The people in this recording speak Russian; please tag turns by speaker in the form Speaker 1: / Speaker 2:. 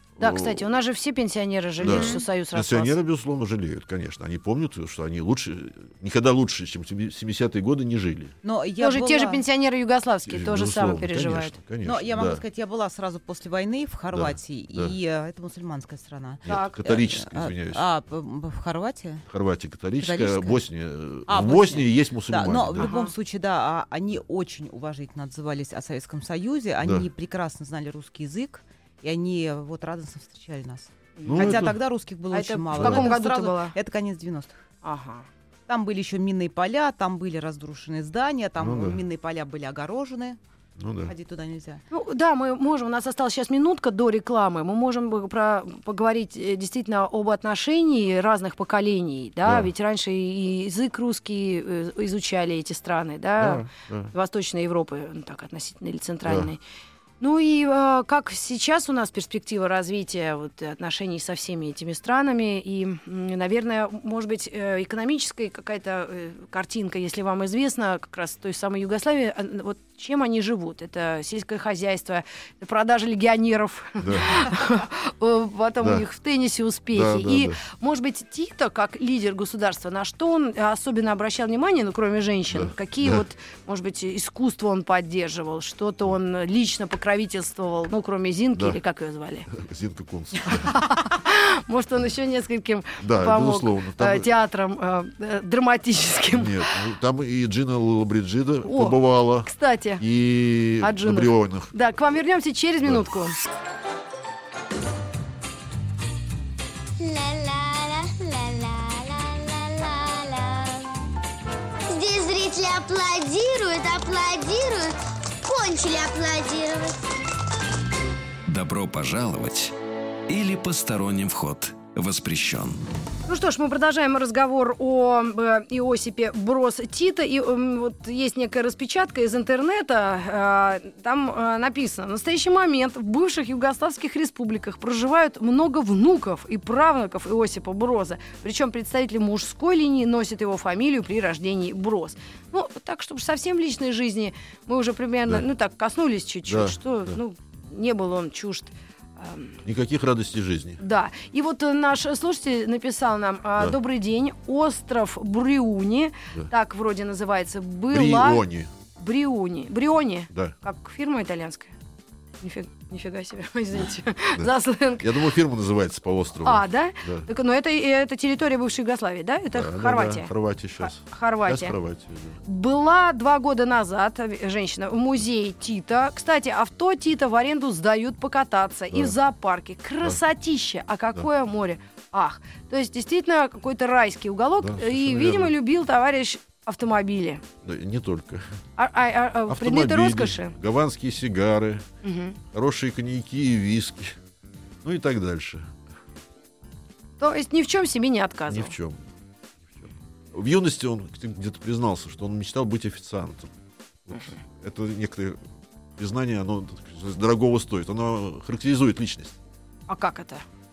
Speaker 1: Да,
Speaker 2: э,
Speaker 1: кстати, у нас же все пенсионеры жалеют,
Speaker 2: Да.
Speaker 1: что Союз распался.
Speaker 2: Пенсионеры, безусловно, жалеют, конечно. Они помнят, что они лучше, никогда лучше, чем в 70-е годы не жили.
Speaker 3: Но я
Speaker 1: Тоже те же
Speaker 3: была-
Speaker 1: пенсионеры югославские то же самое переживают.
Speaker 2: Конечно, конечно,
Speaker 3: Но я могу
Speaker 2: да.
Speaker 3: сказать, я была сразу после войны в Хорватии,
Speaker 2: да.
Speaker 3: и э, это мусульманская страна.
Speaker 2: Нет,
Speaker 1: Так.
Speaker 2: католическая,
Speaker 3: А,
Speaker 2: извиняюсь.
Speaker 3: А, п- в Хорватии?
Speaker 2: Хорватия католическая,
Speaker 3: Католическая?
Speaker 2: Босния. э,
Speaker 3: А,
Speaker 2: в
Speaker 3: Босния.
Speaker 2: Боснии есть
Speaker 3: Да,
Speaker 2: мусульмане.
Speaker 3: но в
Speaker 2: да.
Speaker 3: любом
Speaker 1: Ага.
Speaker 3: случае, да, а, они очень уважительно отзывались о Советском Союзе, они прекрасно знали русский язык, и они вот радостно встречали нас.
Speaker 2: Ну,
Speaker 3: Хотя
Speaker 2: это-
Speaker 3: тогда русских было
Speaker 1: А
Speaker 3: очень
Speaker 1: это в
Speaker 3: мало.
Speaker 1: каком
Speaker 3: Но это
Speaker 1: году ты была?
Speaker 3: Это конец 90-х.
Speaker 1: Ага.
Speaker 3: Там были еще минные поля, там были разрушенные здания, там
Speaker 2: Ну да.
Speaker 3: минные поля были огорожены.
Speaker 2: Ну да.
Speaker 3: Ходить туда нельзя.
Speaker 1: Ну, да, мы можем, у нас осталась сейчас минутка до рекламы, мы можем про, поговорить э, действительно об отношении разных поколений, да,
Speaker 2: Да.
Speaker 1: ведь раньше и язык русский э, изучали эти страны, да,
Speaker 2: Да, да.
Speaker 1: Восточной Европы, ну, так относительно или Центральной. Ну и э, как сейчас у нас перспектива развития вот, отношений со всеми этими странами, и, наверное, может быть, э, экономическая какая-то э, картинка, если вам известно, как раз той самой Югославии, а, вот чем они живут? Это сельское хозяйство, это продажа легионеров, потом у них в теннисе успехи.
Speaker 2: Да,
Speaker 1: И, может быть, Тито, как лидер государства, на что он особенно обращал внимание, ну, кроме женщин, какие вот, может быть, искусство он поддерживал, что-то он лично покровительствовал, ну, кроме Зинки,
Speaker 2: Да.
Speaker 1: или как ее звали?
Speaker 2: Зинка Кунц.
Speaker 1: Может, он еще нескольким
Speaker 2: Да,
Speaker 1: помог
Speaker 2: безусловно.
Speaker 1: э,
Speaker 2: Там-
Speaker 1: театрам э, э, драматическим.
Speaker 2: Нет, ну, там и Джина Лабриджида
Speaker 1: О,
Speaker 2: побывала,
Speaker 1: Кстати,
Speaker 2: и
Speaker 1: о джинах. да, к вам вернемся через минутку.
Speaker 4: Ла-ла-ла, кончили аплодировать.
Speaker 5: Добро пожаловать или посторонним вход воспрещен.
Speaker 1: Ну что ж, мы продолжаем разговор о э, Иосипе Брос Тита. И м, вот есть некая распечатка из интернета. э, там э, написано: в настоящий момент в бывших югославских республиках проживают много внуков и правнуков Иосипа Броза. Причем представители мужской линии носят его фамилию при рождении Броз. Ну, так, чтобы совсем в личной жизни мы уже примерно,
Speaker 2: Да.
Speaker 1: ну так, коснулись чуть-чуть,
Speaker 2: Да,
Speaker 1: что,
Speaker 2: да.
Speaker 1: ну, не был он чужд эм,
Speaker 2: Никаких радостей жизни.
Speaker 1: да, и вот э, наш слушатель написал нам а,
Speaker 2: Да.
Speaker 1: «Добрый день, остров Брюни,
Speaker 2: Да.
Speaker 1: так вроде называется, была...
Speaker 2: Бриони,
Speaker 1: Бриони. Бриони,
Speaker 2: да.
Speaker 1: как фирма итальянская. Нифига, нифига себе, извините,
Speaker 2: Да.
Speaker 1: за сленг.
Speaker 2: Я думаю, фирма называется по острову.
Speaker 1: А, да?
Speaker 2: Да.
Speaker 1: Так, ну это, это территория бывшей Югославии, да? Это
Speaker 2: Да, да,
Speaker 1: Хорватия.
Speaker 2: да, Хорватия сейчас.
Speaker 1: Хорватия.
Speaker 2: Сейчас Хорватия, да.
Speaker 1: Была два года назад э, женщина в музее Тита. Кстати, авто Тита в аренду сдают покататься и
Speaker 2: Да.
Speaker 1: в зоопарке. Красотища! А какое море! Ах, то есть действительно какой-то райский уголок.
Speaker 2: Да,
Speaker 1: и,
Speaker 2: совершенно
Speaker 1: видимо,
Speaker 2: верно.
Speaker 1: любил товарищ автомобили.
Speaker 2: Да, не только.
Speaker 1: А, а- а- а, предметы роскоши.
Speaker 2: гаванские сигары,
Speaker 1: Мгм.
Speaker 2: хорошие коньяки и виски. Ну и так дальше.
Speaker 1: То есть ни в чем себе не отказывал.
Speaker 2: Ни в чем. Ни в чем. В юности он где-то признался, что он мечтал быть официантом. Вот Это некоторое признание, оно дорогого стоит. Оно характеризует личность.
Speaker 1: А как это?